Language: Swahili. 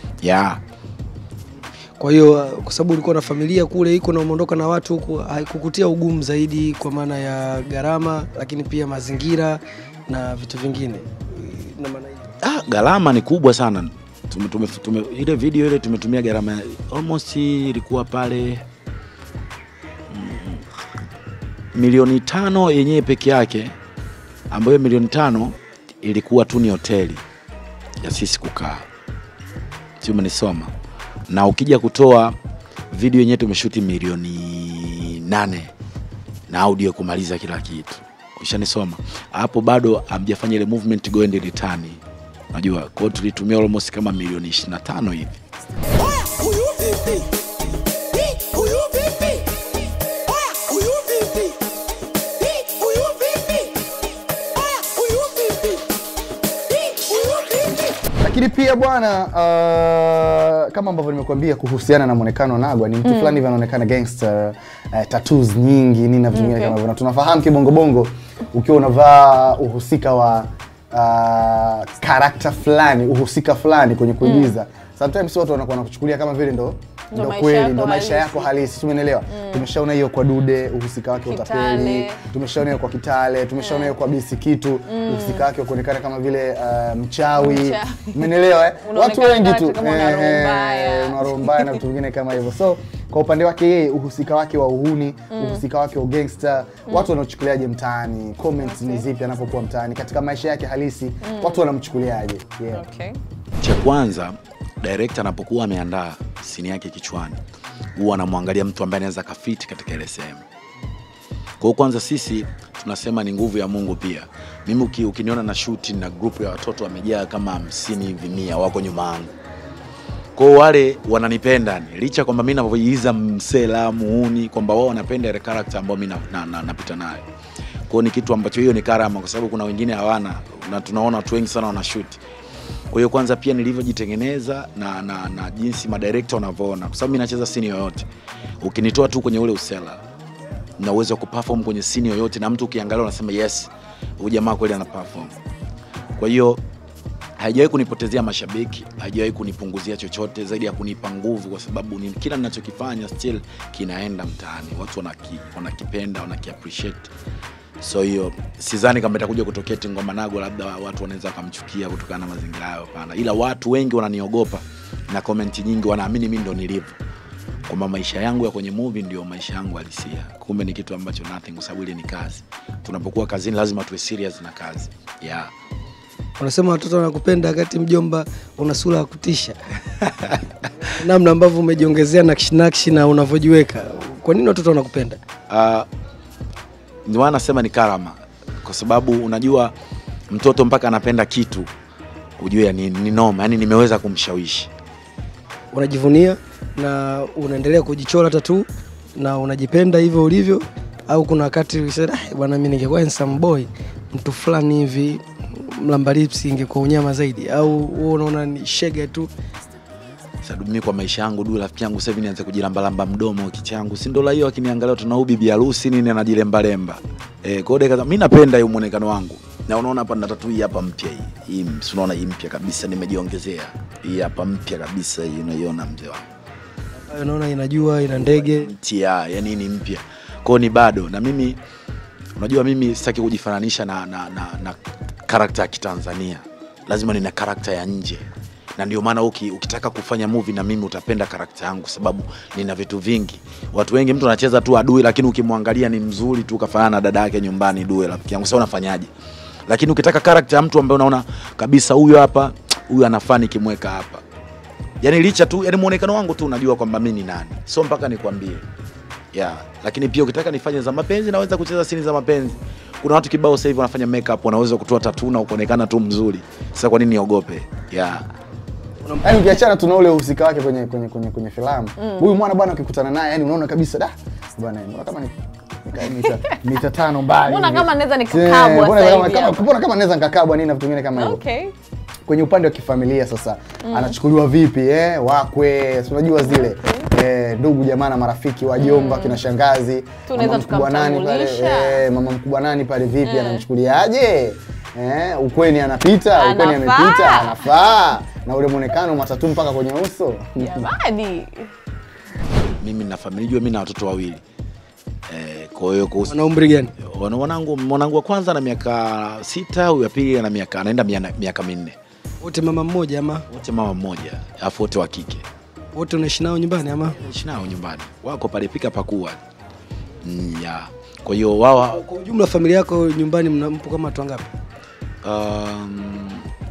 yeah. Kwa hiyo uh, kwa sababu ulikuwa na familia kule iko na umeondoka na watu huku, haikukutia ugumu zaidi kwa maana ya gharama, lakini pia mazingira na vitu vingine. Na maana hiyo. Ah, gharama ni kubwa sana. Tume, tume, tume, ile video ile tumetumia gharama almost ilikuwa pale milioni tano yenyewe peke yake, ambayo milioni tano ilikuwa tu ni hoteli ya sisi kukaa, si umenisoma? Na ukija kutoa video yenyewe tumeshuti milioni nane na audio kumaliza kila kitu, ushanisoma hapo, bado amjafanya ile movement go and return Unajua, kwa tulitumia almost kama milioni 25 hivi. Pia bwana uh, kama ambavyo nimekuambia kuhusiana na mwonekano wa Nagwa ni mtu mm. fulani hivi anaonekana gangster, uh, tattoos nyingi nini na vitu vingine Okay. kama hivyo. Na tunafahamu kibongobongo ukiwa unavaa uhusika wa uh, karakta fulani, uhusika fulani kwenye kuigiza sometimes watu wanakuwa wanakuchukulia kama vile ndo Ndo kweli yako ndo maisha yako halisi, tumeelewa. Tumeshaona hiyo kwa Dude, uhusika wake wa utapeli. Tumeshaona hiyo kwa Kitale, tumeshaona hiyo kwa Bisi Kitu, uhusika wake kuonekana kama vile uh, mchawi, umeelewa eh? Watu wengi tu una roho mbaya. na vitu vingine kama hivyo. So kwa upande wake yeye, uhusika wake wa uhuni, mm. uhusika wake wa gangster, watu wanaochukuliaje mtaani? Comments okay. ni zipi anapokuwa mtaani katika maisha yake halisi? mm. Watu wanamchukuliaje? Yeah. Okay. Cha kwanza director anapokuwa ameandaa sini yake kichwani, huwa anamwangalia mtu ambaye anaweza kafiti katika ile sehemu. Kwa kwanza sisi tunasema ni nguvu ya Mungu pia. Mimi ukiniona na shuti na grupu ya watoto wamejaa kama hamsini hivi mia wako nyuma yangu. Kwa wale wananipenda ni licha kwamba mimi ninavyoigiza msela muuni kwamba wao wanapenda ile character ambayo mimi na- na- na- nayo. Kwa ni kitu ambacho hiyo ni karama kwa sababu kuna wengine hawana na tunaona watu wengi sana wanashuti. Kwa hiyo kwanza pia nilivyojitengeneza na, na, na jinsi madirekta wanavyoona, kwa sababu mimi nacheza sini yoyote, ukinitoa tu kwenye ule usela na uwezo wa kuperform kwenye sini yoyote, na mtu ukiangalia unasema yes, huyu jamaa kweli ana perform. Kwa hiyo haijawahi kunipotezea mashabiki haijawahi kunipunguzia chochote zaidi ya kunipa nguvu kwa sababu ni, kila ninachokifanya still kinaenda mtaani. Watu wanaki, wanakipenda wanakiappreciate so hiyo sidhani kama itakuja kutokea Tingomanago, labda watu wanaweza wakamchukia kutokana na mazingira hayo, hapana. Ila watu wengi wananiogopa na komenti nyingi wanaamini mi ndo nilivyo, kwamba maisha yangu ya kwenye movie ndio maisha yangu halisia. Kumbe ni kitu ambacho nothing, kwa sababu ile ni kazi. Tunapokuwa kazini lazima tuwe serious na kazi yeah. unasema watoto wanakupenda wakati mjomba una sura ya kutisha namna ambavyo umejiongezea nakshi nakshi na unavyojiweka kwa nini watoto wanakupenda Uh, ndio maana nasema ni karama, kwa sababu unajua mtoto mpaka anapenda kitu ujue ni, ni noma, yani nimeweza kumshawishi. Unajivunia na unaendelea kujichora tatu na unajipenda hivyo ulivyo au kuna wakati ulisema "Ah, bwana mimi ningekuwa handsome boy mtu fulani hivi mlamba lips ingekuwa unyama zaidi. Au wewe unaona ni shege tu Sasa mimi kwa maisha yangu du rafiki yangu sasa hivi nianze kujilambalamba mdomo kichangu, si ndo la hiyo akiniangalia tuna ubi bibi harusi nini anajilembalemba. Eh, kwa hiyo mimi napenda hiyo muonekano wangu. Na unaona hapa nina tatu hii hapa mpya hii. Hii si unaona hii mpya kabisa nimejiongezea. Hii hapa mpya kabisa hii unaiona mzee wangu. unaona inajua ina ndege tia yani ni mpya Kwa ni bado na mimi unajua mimi sitaki kujifananisha na, na, na, na karakta ya kitanzania lazima nina karakta ya nje na ndio maana uki, ukitaka kufanya movie na mimi utapenda karakta yangu sababu nina vitu vingi. Watu wengi mtu anacheza tu adui lakini ukimwangalia ni mzuri tu kafanana na dada yake nyumbani due rafiki yangu. Sasa unafanyaje? Lakini ukitaka karakta ya mtu ambaye unaona kabisa huyo hapa huyu anafaa nikimweka hapa. Yani licha tu yani muonekano wangu tu unajua kwamba mimi ni nani. Sio mpaka nikwambie. Yeah. lakini pia ukitaka nifanye za mapenzi naweza kucheza sini za mapenzi. Kuna watu kibao sasa hivi wanafanya makeup wanaweza kutoa tatuna kuonekana tu mzuri. Sasa kwa nini niogope? Yeah. Yaani ukiachana tuna ule uhusika wake kwenye kwenye kwenye, kwenye filamu. Huyu mwana bwana ukikutana naye yani unaona kabisa da bwana mbona kama ni mita, mita tano mbali. Mbona kama naweza Eh, nikakabwa mbona sasa kama- hivi kama- Mbona kama naweza nikakabwa nini na vitu vingine kama hivyo. Okay. Kwenye upande wa kifamilia sasa anachukuliwa vipi eh? Wakwe, si unajua zile eh, ndugu jamaa na marafiki wajomba kina shangazi Tunaweza mama mkubwa nani pale eh, mama mkubwa nani pale vipi anamchukuliaje eh, ukweni anapita ukweni amepita anafaa na ule mwonekano matatu mpaka kwenye uso. Jamani. mimi na familia jua mimi na watoto wawili. Eh, kwa hiyo kuhusu na umri gani? Wana- wanangu mwanangu wa kwanza na miaka sita huyu wa pili ana miaka anaenda miaka minne. Wote mama mmoja ama? Wote mama mmoja alafu wote wa kike. Wote unaishi nao nyumbani ama? Unaishi nao nyumbani. Wako pale pika pakua. Mm, ya. kwa hiyo wao kwa ujumla familia yako nyumbani mnampo kama watu wangapi? Um,